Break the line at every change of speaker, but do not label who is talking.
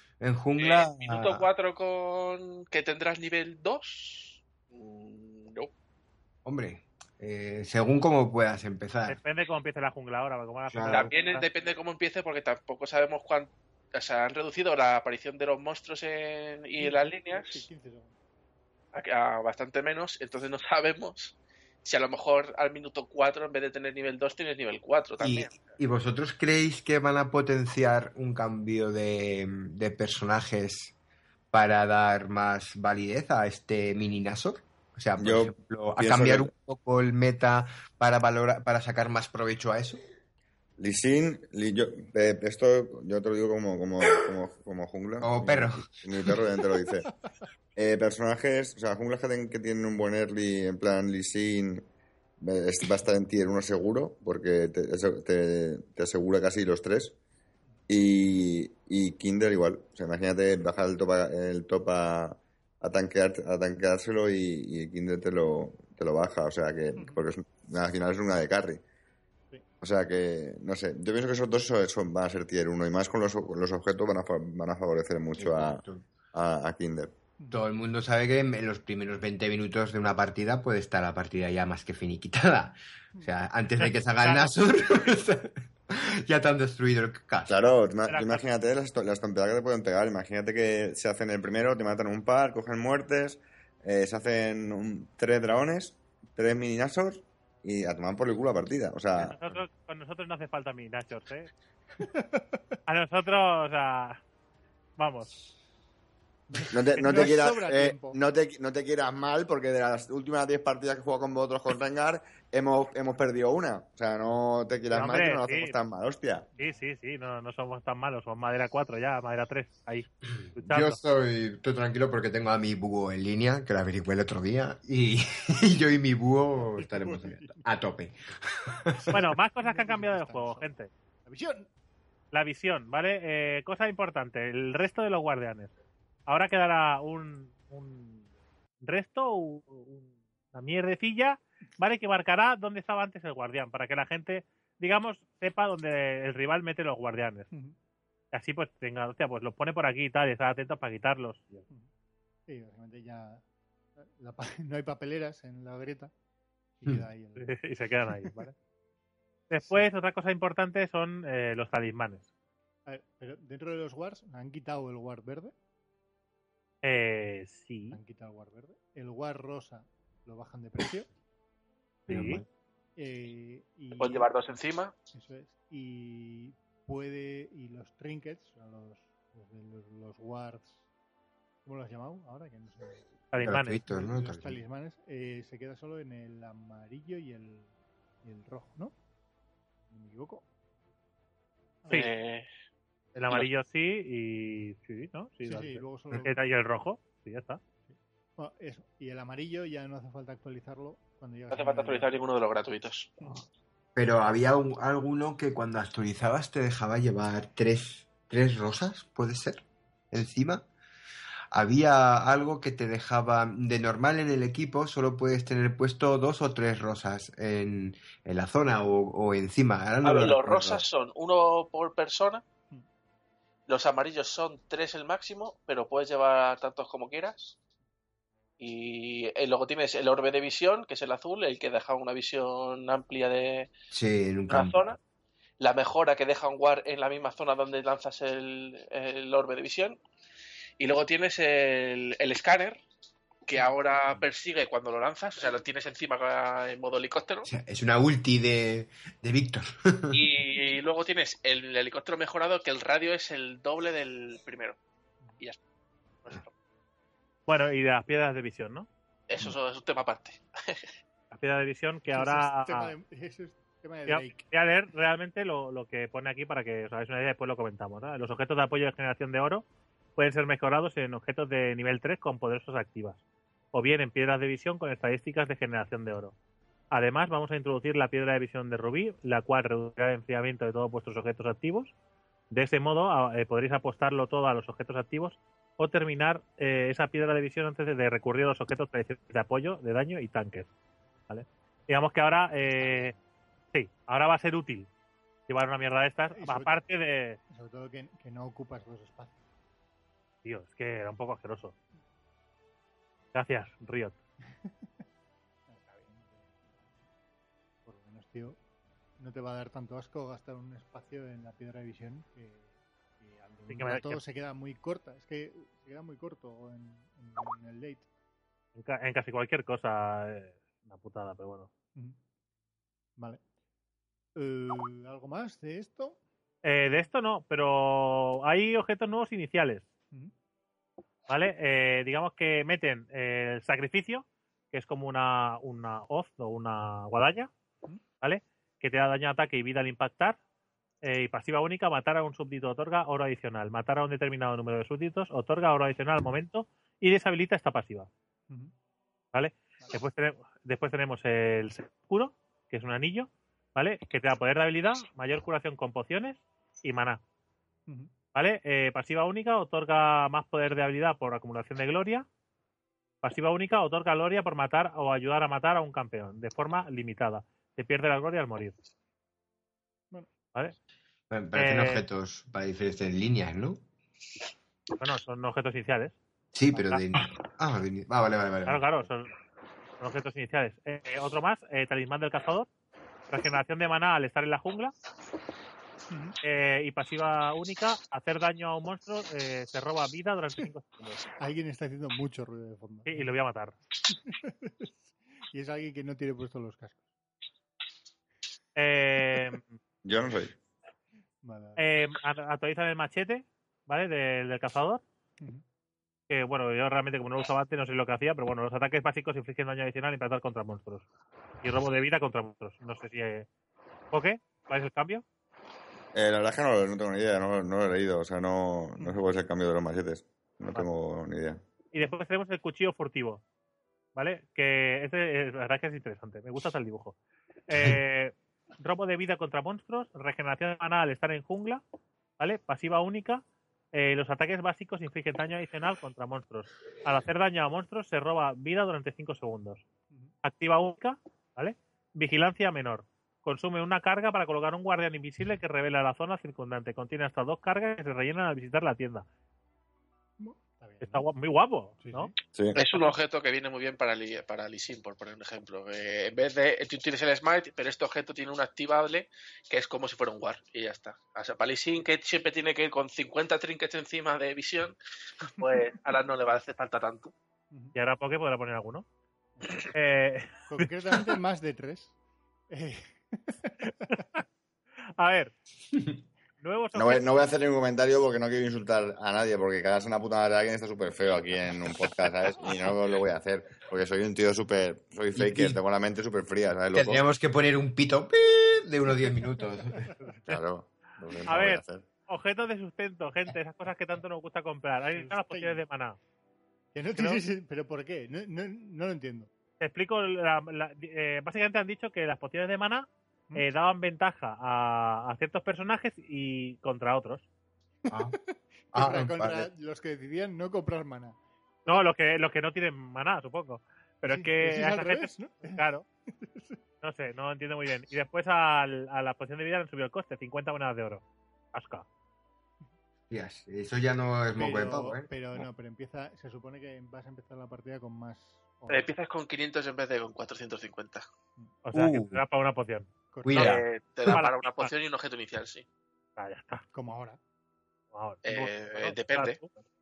en jungla.
Eh, minuto 4 con que tendrás nivel 2. Mm, No.
Hombre, eh, según cómo puedas empezar.
depende cómo empiece la jungla ahora. La jungla-
También es- depende de cómo empiece, porque tampoco sabemos cuánto. O sea, han reducido la aparición de los monstruos en, y en las líneas
Sí, 15 segundos.
a, a bastante menos, entonces no sabemos si a lo mejor al minuto 4 en vez de tener nivel 2 tienes nivel 4
¿Y,
también.
y vosotros creéis que van a potenciar un cambio de, de personajes para dar más validez a este mini Nashor? O sea, por
Yo
ejemplo, a cambiar
que-
un poco el meta para valorar, para sacar más provecho a eso.
Lee Sin, Lee- yo, eh, esto yo te lo digo como, como, como, como jungla.
Como perro.
Mi perro obviamente lo dice. Eh, personajes, o sea, junglas que, tienen un buen early, en plan Lee Sin, eh, va a estar en tier 1 seguro, porque te, te- te asegura casi los tres. Y, y Kinder igual. O sea, imagínate bajar el top a, el top a, a, tanquear, a tanqueárselo y, y Kinder te lo, te lo baja. O sea, que porque es, al final es una de carry.
Sí.
O sea que, no sé, yo pienso que esos dos son- son- van a ser tier 1 y más con los, con los objetos van a, van a favorecer mucho a, a, a Kinder.
Todo el mundo sabe que en los primeros 20 minutos de una partida puede estar la partida ya más que finiquitada. O sea, antes de que salga el Nasur, ya te han destruido el caso.
Claro, imagínate las, las tonterías que te pueden pegar. Imagínate que se hacen el primero, te matan un par, cogen muertes, eh, se hacen un- tres dragones, tres mini Nashors y a tomar por el culo la partida. O sea,
Nosotros, con nosotros no hace falta mini Nashors, ¿eh? A nosotros, o sea. Vamos.
No te, no te quieras, eh, no, te, no te quieras mal porque de las últimas 10 partidas que he jugado con vosotros con Rengar hemos, hemos perdido una. O sea, no te quieras
No,
mal que no lo
sí.
hacemos tan mal, hostia.
Sí, sí, sí, no, no somos tan malos. Somos madera 4 ya, madera 3. Ahí.
Yo estoy, estoy tranquilo porque tengo a mi búho en línea, que la averigué el otro día, y, y yo y mi búho estaremos a tope.
Bueno, más cosas que han cambiado del juego, gente.
La visión.
La visión, ¿vale? Eh, cosa importante, el resto de los guardianes. Ahora quedará un, un resto, un- un- una mierdecilla, ¿vale? Que marcará dónde estaba antes el guardián, para que la gente, digamos, sepa dónde el rival mete los guardianes. Así pues tenga, hostia, pues los pone por aquí y tal, y estar atentos para quitarlos.
Sí, básicamente ya la no hay papeleras en la grieta y
Hmm.
queda ahí el-
y se quedan ahí, ¿vale? Después, otra cosa importante son eh, los talismanes.
A ver, pero dentro de los wars han quitado el war verde,
Eh, sí,
han quitado el war verde, el war rosa lo bajan de precio
sí.
eh, y
Puedes llevar dos encima.
eso es y puede y los trinkets, o sea, los los, de los, los wards, ¿cómo los has llamado ahora? Que no sé.
Talismanes.
Los
Talismanes.
talismanes eh, se queda solo en el amarillo y el, y el rojo, ¿no? ¿No me equivoco?
Sí.
Eh,
El amarillo sí y sí, ¿no? Sí,
Sí, sí, luego solo
y el rojo, sí, ya está.
Bueno, eso. Y el amarillo ya no hace falta actualizarlo cuando
No hace falta actualizar ninguno de los gratuitos.
Pero había un- alguno que cuando actualizabas te dejaba llevar tres, tres rosas, ¿puede ser? Encima. Había algo que te dejaba de normal en el equipo, solo puedes tener puesto dos o tres rosas en, en la zona o, o encima. Ahora no
A ver,
lo
los rosas son uno por persona. Los amarillos son tres el máximo, pero puedes llevar tantos como quieras. Y luego tienes el orbe de visión, que es el azul, el que deja una visión amplia de
Sí,
una zona. La mejora que deja un war en la misma zona donde lanzas el, el orbe de visión. Y luego tienes el, el escáner, que ahora persigue cuando lo lanzas, o sea, lo tienes encima en modo helicóptero.
O sea, es una ulti de, de Víctor.
Y luego tienes el helicóptero mejorado, que el radio es el doble del primero. Y ya está. Pues.
Bueno, y de las piedras de visión, ¿no?
Eso es- es un tema aparte.
Las piedras de visión que
Eso
ahora...
es tema de, eso es tema de
Voy a,
Drake.
voy a leer realmente lo, lo que pone aquí para que os hagáis una idea y después lo comentamos. ¿no? Los objetos de apoyo de generación de oro pueden ser mejorados en objetos de nivel 3 con poderosas activas, o bien en piedras de visión con estadísticas de generación de oro. Además, vamos a introducir la piedra de visión de rubí, la cual reducirá el enfriamiento de todos vuestros objetos activos. De ese modo, eh, podréis apostarlo todo a los objetos activos o terminar eh, esa piedra de visión antes de, recurrir a los objetos tradicionales de apoyo, de daño y tanques. ¿vale? Digamos que ahora eh, Sí, ahora va a ser útil llevar una mierda de estas, aparte de...
Sobre todo que, que no ocupas los espacios.
Tío, es que era un poco asqueroso. Gracias, Riot.
Está bien. Por lo menos, tío, no te va a dar tanto asco gastar un espacio en la piedra de visión que, que al
Sí, que que-
se queda muy corta. Es que se queda muy corto en, en- en el late.
En, ca- en casi cualquier cosa es una putada, pero bueno.
Vale. Eh, ¿Algo más de esto?
Eh, de esto no, pero hay objetos nuevos iniciales. ¿Vale? Eh, digamos que meten eh, el sacrificio, que es como una, una hoz o una guadaña. ¿vale? Que te da daño, ataque y vida al impactar. Eh, y pasiva única, matar a un súbdito otorga oro adicional. Matar a un determinado número de súbditos otorga oro adicional al momento y deshabilita esta pasiva. ¿vale? Después tenemos, después tenemos el oscuro, que es un anillo, ¿vale? Que te da poder de habilidad, mayor curación con pociones y maná. ¿Vale? Eh, pasiva única otorga más poder de habilidad por acumulación de gloria. Pasiva única otorga gloria por matar o ayudar a matar a un campeón de forma limitada. Se pierde la gloria al morir.
Bueno.
¿Vale?
Parecen
Eh,
objetos para diferentes líneas, ¿no?
Bueno, son objetos iniciales.
Sí, pero de... Ah, de- ah, vale, vale, vale.
Claro, claro, son, son objetos iniciales. Eh, eh, otro más, eh, talismán del cazador. Regeneración de maná al estar en la jungla. Eh, y pasiva única, hacer daño a un monstruo, eh, se roba vida durante 5 segundos.
Alguien está haciendo mucho ruido de fondo.
Sí, y lo voy a matar.
y es alguien que no tiene puestos los cascos.
Eh,
Yo no soy.
Eh, actualizan el machete, ¿vale? Del, del cazador. Que bueno, yo realmente como no lo usaba antes no sé lo que hacía, pero bueno, los ataques básicos infligen daño adicional y impactar contra monstruos. Y robo de vida contra monstruos. No sé si... Eh... ¿O qué? ¿Cuál es el cambio?
Eh, la verdad es que no, no tengo ni idea, no, no lo he leído. O sea, no, no sé cuál es el cambio de los machetes. No tengo ni idea.
Y después tenemos el cuchillo furtivo. ¿Vale? Que este, la verdad es que es interesante. Me gusta hasta el dibujo. Eh, robo de vida contra monstruos. Regeneración de maná al estar en jungla. ¿Vale? Pasiva única. Eh, los ataques básicos infligen daño adicional contra monstruos. Al hacer daño a monstruos se roba vida durante 5 segundos. Activa única. ¿Vale? Vigilancia menor. Consume una carga para colocar un guardián invisible que revela la zona circundante. Contiene hasta dos cargas que se rellenan al visitar la tienda.
Está bien.
Está gua- muy guapo,
Sí,
¿no?
sí.
Sí.
Es un objeto que viene muy bien para, Li- para Lee Sin, por poner un ejemplo. Eh, en vez de. Tú tienes el Smite, pero este objeto tiene un activable que es como si fuera un War, y ya está. O sea, para Lee Sin, que siempre tiene que ir con 50 trinkets encima de visión, pues ahora no le va a hacer falta tanto.
Y ahora Poké podrá poner alguno. Eh,
Concretamente más de tres. Eh,
a ver. Nuevos
No voy,
objetos.
no voy a hacer ningún comentario porque no quiero insultar a nadie, porque cagarse una puta madre a alguien está súper feo aquí en un podcast, ¿sabes? Y no lo voy a hacer, porque soy un tío súper... Soy faker, tengo la mente súper fría, ¿sabes, loco?
Tendríamos que poner un pito pi, de unos 10 minutos.
Claro. no
A ver. Objetos de sustento, gente. Esas cosas que tanto nos gusta comprar. Ahí están las pociones de maná.
Que no
Creo-
tienes- pero ¿por qué? No, no, no lo entiendo.
Te explico. la- la- eh, básicamente han dicho que las pociones de mana
¿Mm?
eh, daban ventaja a, a ciertos personajes y contra otros.
Ah,
Contra,
Ah,
contra
vale.
los que decidían no comprar mana.
No, los que, los que no tienen maná, supongo. Pero
Sí,
es que
es
a
al
esa gente-
revés, ¿no?
Claro. No sé, no entiendo muy bien. Y después al- a la poción de vida le han subido el coste, 50 monedas de oro. Asca.
Hostias, eso ya no es moco de
Pero,
pavo, ¿eh?
pero no, pero empieza, se supone que vas a empezar la partida con más.
Empiezas con 500 en vez de con 450.
O sea, que
Uh.
te da para una poción.
Cuida.
Eh, te da
Para-
una poción y un objeto inicial, sí.
Ah, ya está.
Como ahora.
Ahora.
Eh,
Bueno,
depende.
claro,